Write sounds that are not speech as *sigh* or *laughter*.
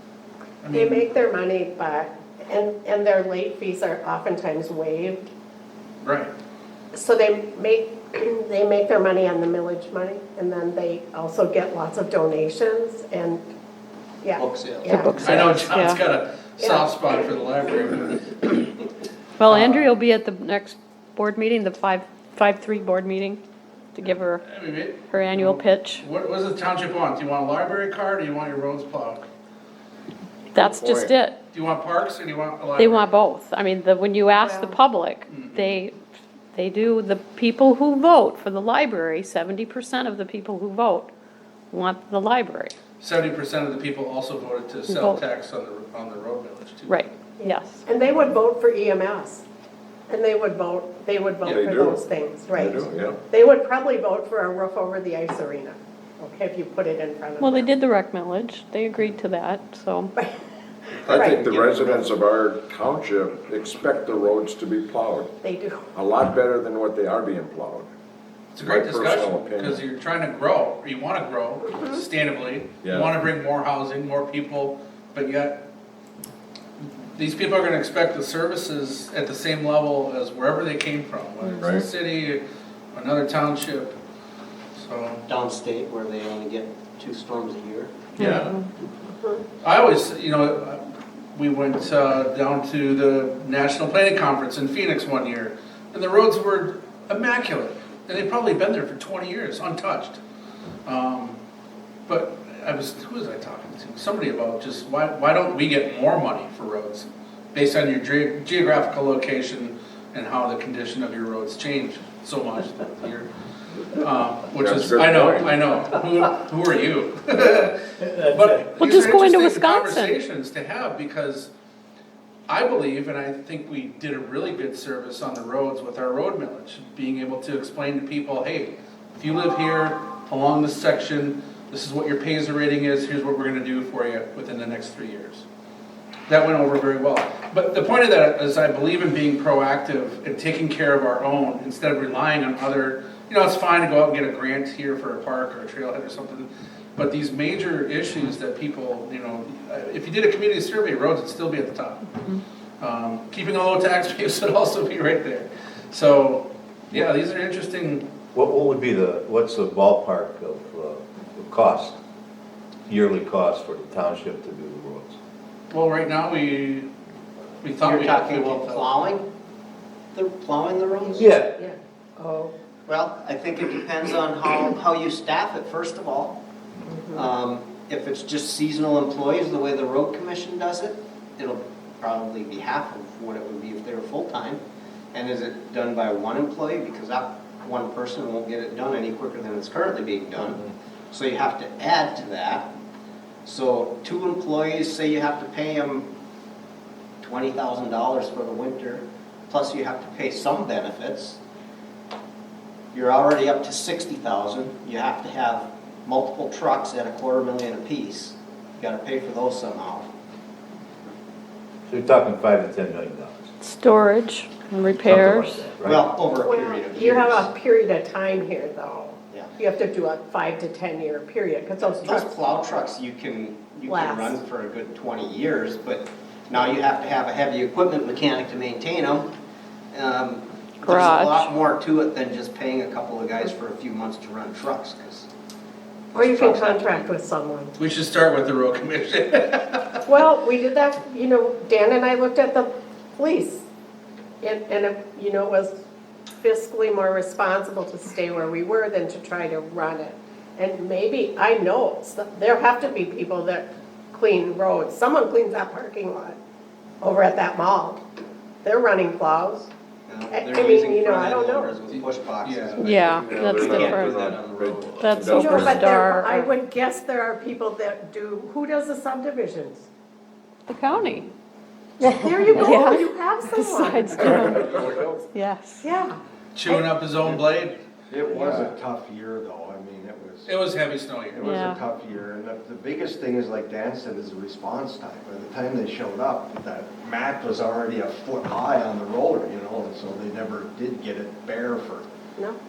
I They mean, make their money back, and, and their late fees are oftentimes waived. right. So they make, *clears throat* they make their money on the millage money, and then they also get lots of donations and, yeah. Book sales. Yeah. I know sales, yeah. John's got a soft spot for the library. Well, Andrea will be at the next board meeting, the five, five-three board meeting, to give her I mean, it- her annual pitch. What, what does the township want? Do you want a library card, or do you want your roads plowed? That's just it. Do you want parks, or do you want a library? They want both. I mean, the, when you ask the Wow. public, they, they do, the people who vote for the library, seventy percent of the people who vote want the library. Seventy percent of the people also voted to sell Vote. tax on the, on the road village too. Right, yes. And they would vote for EMS, and they would vote, they would vote They for do. those things, right? do, yeah. They would probably vote for a roof over the ice arena, okay, if you put it in front of them. Well, they did the rec millage. They agreed to that, so, I think Right. the residents of our township expect the roads to be plowed, They do. *laughs* a lot better than what they are being plowed. It's a great My personal discussion, opinion. because you're trying to grow, or you wanna grow sustainably, you Yeah. wanna bring more housing, more people, but yet these people are gonna expect the services at the same level as wherever they came from, whether Right. it's the city, another township, so. Downstate where they only get two storms a year. Yeah. I always, you know, we went uh, down to the National Planning Conference in Phoenix one year, and the roads were immaculate, and they'd probably been there for twenty years, untouched. Um, But I was, who was I talking to? Somebody about just, why, why don't we get more money for roads? Based on your ge- geographical location and how the condition of your roads change so much that you're, um, which That's is, a good I know, point. I know, who, who are you? But Well, these just are go into interesting Wisconsin. Conversations to have, because I believe, and I think we did a really good service on the roads with our road millage, being able to explain to people, hey, if you live here, along this section, this is what your Paisley rating is, here's what we're gonna do for you within the next three years. That went over very well. But the point of that is I believe in being proactive and taking care of our own instead of relying on other, you know, it's fine to go out and get a grant here for a park or a trailhead or something. But these major issues that people, you know, if you did a community survey, roads would still be at the top. Um, Keeping a low tax *laughs* base would also be right there. So, yeah, these are interesting, What, what would be the, what's the ballpark of, uh, of cost, yearly cost for the township to do the roads? well, right now, we, we thought You're we had talking about 15,000. plowing? The, plowing the roads? Yeah, Yeah, oh, Well, I think it depends on how, how you staff it, first of all. Um, If it's just seasonal employees, the way the road commission does it, it'll probably be half of what it would be if they were full-time. And is it done by one employee? Because that one person won't get it done any quicker than it's currently being done. So you have to add to that. So two employees, say you have to pay them twenty thousand dollars for the winter, plus you have to pay some benefits you're already up to sixty thousand, you have to have multiple trucks at a quarter million apiece, you gotta pay for those somehow. so you're talking five to ten million dollars. storage and repairs. Something like that, right? Well, over a period well, of years. you have a period of time here, though. Yeah. You have to do a five to 10-year period, because those Those trucks, plow trucks, you can, you can Last. run for a good twenty years, but now you have to have a heavy equipment mechanic to maintain them. Um, There's a Garage. lot more to it than just paying a couple of guys for a few months to run trucks, cause. or you can those trucks have to be- contract with someone. We should start with the road commission. *laughs* Well, we did that, you know, Dan and I looked at the police. And, and, it, you know, it was fiscally more responsible to stay where we were than to try to run it. And maybe, I know, s- there have to be people that clean roads. Someone cleans that parking lot over at that mall. They're running plows. you know, I- I they're mean, using you know, front I don't end know. loaders with push boxes. Yeah. Yeah, You know, that's they're not- different. they're not big That's industrial- over No, but there, Overstar. I would guess there are people that do, who does the *laughs* subdivisions? The county, There you Yeah. go, you have someone. besides Joan. Yes. Yeah. Chewing up his own blade. It was a tough year though, I mean, it was, It it was heavy snow year. was Yeah. a tough year, and the, the biggest thing is, like Dan said, is the response time. By the time they showed up, that mat was already a foot high on the roller, you know, and so they never did get it bare for No,